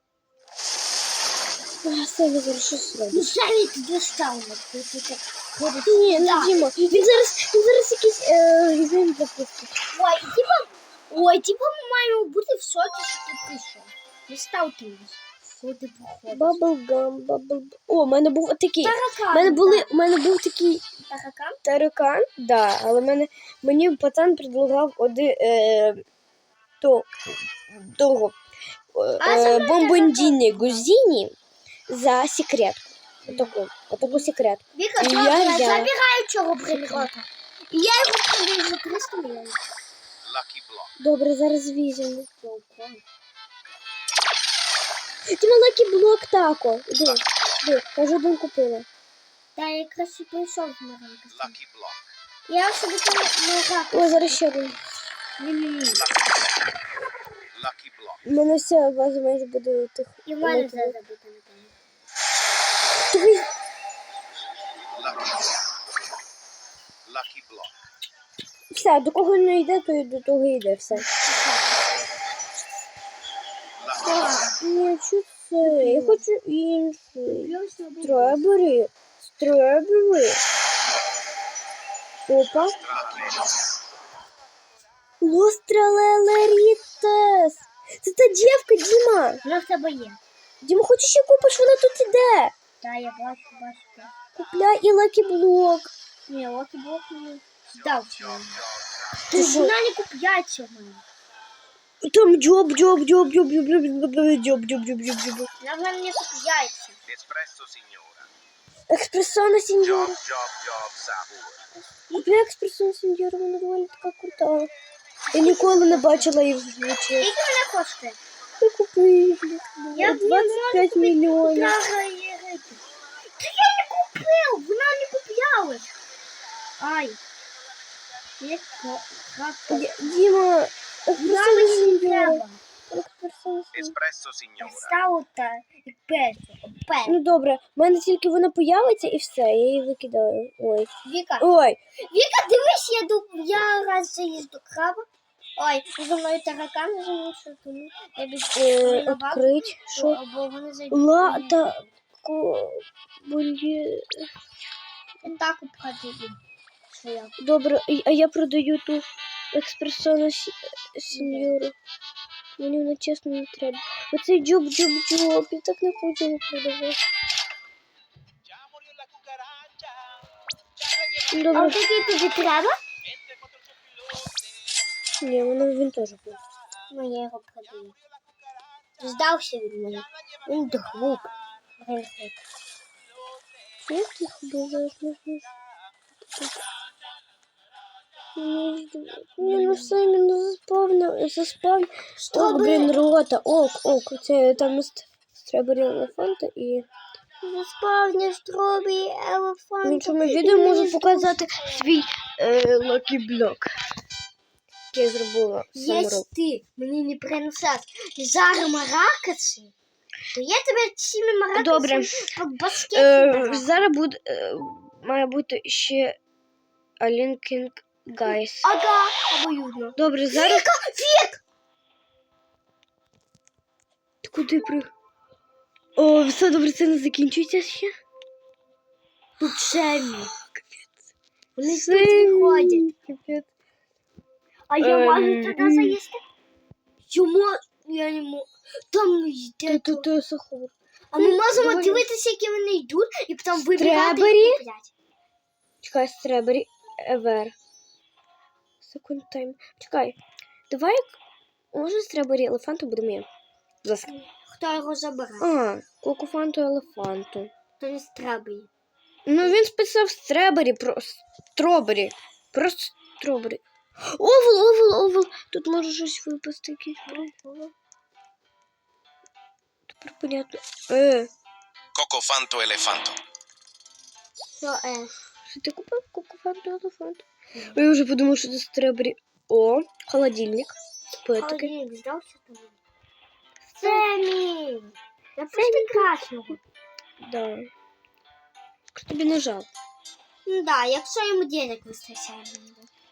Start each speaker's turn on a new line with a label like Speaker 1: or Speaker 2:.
Speaker 1: Я зараз щось зроблю.
Speaker 2: ну ставимо. Ти ходиш.
Speaker 1: Ні, не. Діма. Він зараз, він зараз якийсь е, запустить.
Speaker 2: Ой, типа, ой, типа ми маємо бути в шокі, що ти прийшов. Не ставте нас. Ходи походи.
Speaker 1: Баблгам, бабл... О, у мене був такий. У
Speaker 2: Таракан.
Speaker 1: мене, були, у мене був такий
Speaker 2: Таракан?
Speaker 1: таракан, да, але мене, мені пацан предлагав один е, то, того
Speaker 2: А,
Speaker 1: е,
Speaker 2: саме
Speaker 1: бомбондіні гузіні за секретку. Отаку, отаку секретку.
Speaker 2: Віка,
Speaker 1: І
Speaker 2: добре,
Speaker 1: я
Speaker 2: я
Speaker 1: взяла.
Speaker 2: забираю цього брикота. І я його продаю за 300 мільйонів.
Speaker 3: Lucky block.
Speaker 1: Добре, зараз візьмемо. Ти маленький блок тако. Іди, іди, я вже один купила.
Speaker 2: Та я якраз і прийшов.
Speaker 3: Lucky block.
Speaker 2: Я собі там мага.
Speaker 1: Ой, зараз ще один.
Speaker 2: Ні-ні-ні.
Speaker 3: Lucky block.
Speaker 1: У мене вся база майже буде тих.
Speaker 2: І в мене
Speaker 1: block.
Speaker 2: забито, напевно.
Speaker 3: Block.
Speaker 1: Все, до кого не йде, то й до того йде все. Ні, що це? Я хочу інший. Стробері. Стробері. Опа. Лостралелерітес. Це та дівка, Діма.
Speaker 2: Вона в тебе є.
Speaker 1: Діма, хочеш ще купиш, вона тут іде.
Speaker 2: Да, я бачу, бачу.
Speaker 1: Купляй і лакіблок.
Speaker 2: Ні, лакіблок мені здав сьогодні.
Speaker 1: Ти ж
Speaker 2: вона не купляй сьогодні.
Speaker 1: Там джоб, джоб, джоб, джоб, джоб, джоб, джоб, джоб, джоб, джоб, джоб, джоб.
Speaker 2: Вона не купляється.
Speaker 3: Еспресо сеньора.
Speaker 1: Експресона сеньора.
Speaker 3: Джоб, джоб, джоб, сахур.
Speaker 1: Купляй експресона сеньора, вона доволі така крута. Я ніколи не бачила її звучити.
Speaker 2: Скільки вона коштує?
Speaker 1: Ти купи, блядь.
Speaker 2: Я
Speaker 1: 25 мільйонів.
Speaker 2: Купив, вона не куплялась. Ай.
Speaker 1: Діма,
Speaker 2: мені не
Speaker 1: сеньора.
Speaker 2: треба. Перше. Перше.
Speaker 1: Ну добре, в мене тільки вона появиться і все, я її викидаю. Ой.
Speaker 2: Віка,
Speaker 1: Ой,
Speaker 2: Віка, дивись, я ду... я раз заїзд до краба. Ой, за мною таракан женився, тому я без
Speaker 1: е, відкрить, що?
Speaker 2: Або вони зайдуть.
Speaker 1: Ла, атаку бульді.
Speaker 2: так проходили.
Speaker 1: Добре, а я продаю ту експресону сеньору. Мені вона чесно не треба. Оцей джоб джоб джоб я так не хочу продавати. Добре.
Speaker 2: А тобі тобі треба?
Speaker 1: Не, воно він теж був.
Speaker 2: Ну я його продаю. Здався від мене. Він
Speaker 1: глупий. Каких было Не, ну сами ну заспавнив, заспавнив. Що, блін, рота, ок, ок, це там треба и... і...
Speaker 2: Заспавнив стробі
Speaker 1: елефанта.
Speaker 2: В
Speaker 1: іншому відео можу показати свій е, локі-блок. Я зробила.
Speaker 2: Єсть ти, мені не принесеш. жар маракаций я тебе цими
Speaker 1: Добре. Е, зараз буде, е, має бути ще Алінкінг Гайс.
Speaker 2: Ага, обоюдно.
Speaker 1: Добре, зараз.
Speaker 2: Віка, Вік!
Speaker 1: Ти куди при. О, все добре, це не закінчується ще.
Speaker 2: Тут Джемі. Вони тут
Speaker 1: Синій,
Speaker 2: виходять.
Speaker 1: капець.
Speaker 2: А я
Speaker 1: Ем,
Speaker 2: можу туди заїсти? Чому я не можу? Там йде.
Speaker 1: Тут тут сахар.
Speaker 2: А ми можемо
Speaker 1: Давай.
Speaker 2: дивитися, які вони йдуть, і потім вибирати і купляти.
Speaker 1: Чекай, стребері, евер. Секунд тайм. Чекай. Давай, може, стребері елефанту будемо я. Зас...
Speaker 2: Хто його забере?
Speaker 1: А, кокофанту елефанту.
Speaker 2: То не стребері.
Speaker 1: Ну він списав стребері про стробері. Просто стробері. Овал, овал, овал. Тут може щось випасти якийсь. Прикол. Тепер понятно. Е,
Speaker 3: Cocofanto elefanto.
Speaker 2: Що е?
Speaker 1: що ти купив кокофанту елефанту? А я вже подумав, що це стребері. О, холодильник. Спитки.
Speaker 2: Холодильник здався тобі? Семі! Я просто красного.
Speaker 1: Да. Що тобі не жалко?
Speaker 2: Ну да, якщо йому денег вистачає.